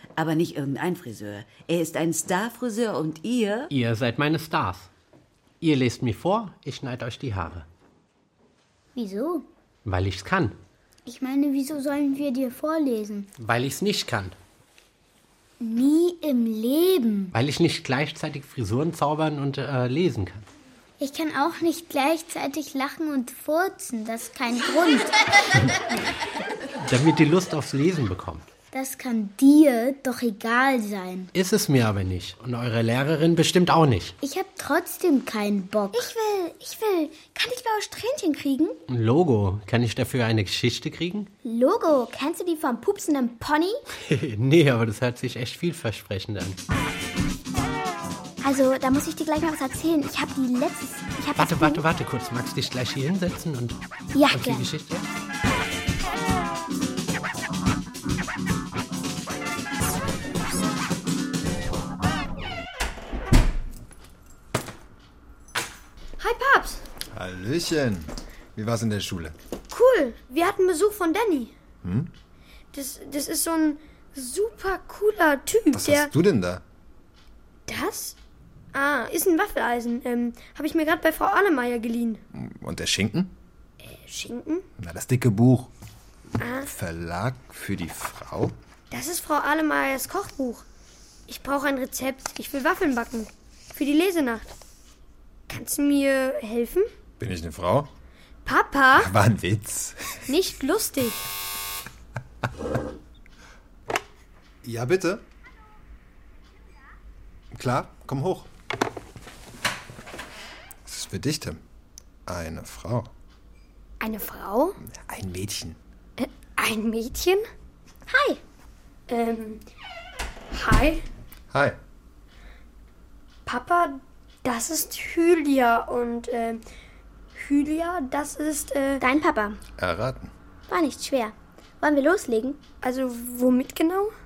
Aber nicht irgendein Friseur. Er ist ein Star-Friseur und ihr. Ihr seid meine Stars. Ihr lest mir vor, ich schneide euch die Haare. Wieso? Weil ich's kann. Ich meine, wieso sollen wir dir vorlesen? Weil ich's nicht kann. Nie im Leben. Weil ich nicht gleichzeitig Frisuren zaubern und äh, lesen kann. Ich kann auch nicht gleichzeitig lachen und furzen. Das ist kein Grund. Damit die Lust aufs Lesen bekommt. Das kann dir doch egal sein. Ist es mir aber nicht. Und eure Lehrerin bestimmt auch nicht. Ich habe trotzdem keinen Bock. Ich will, ich will. Kann ich blaue Strähnchen kriegen? Ein Logo. Kann ich dafür eine Geschichte kriegen? Logo, kennst du die vom pupsenden Pony? nee, aber das hört sich echt vielversprechend an. Also, da muss ich dir gleich mal was erzählen. Ich habe die letztes. Ich hab Warte, warte, warte kurz. Magst du dich gleich hier hinsetzen und, Ja, und die gerne. Geschichte? Hi, Paps. Hallöchen. Wie war's in der Schule? Cool, wir hatten Besuch von Danny. Hm? Das, das ist so ein super cooler Typ, Was der. hast du denn da? Das? Ah, ist ein Waffeleisen. Ähm, habe ich mir gerade bei Frau Annemeier geliehen. Und der Schinken? Schinken? Na, das dicke Buch. Ah, Verlag für die Frau? das ist Frau Annemeyers Kochbuch. Ich brauche ein Rezept. Ich will Waffeln backen. Für die Lesenacht. Kannst du mir helfen? Bin ich eine Frau? Papa? War ein Witz. Nicht lustig. Ja, bitte. Klar, komm hoch. Das ist für dich, Tim. Eine Frau. Eine Frau? Ein Mädchen. Äh, ein Mädchen? Hi. Ähm, hi. Hi. Papa, das ist Hylia und ähm, Hylia, das ist äh, dein Papa. Erraten. War nicht schwer. Wollen wir loslegen? Also, womit genau?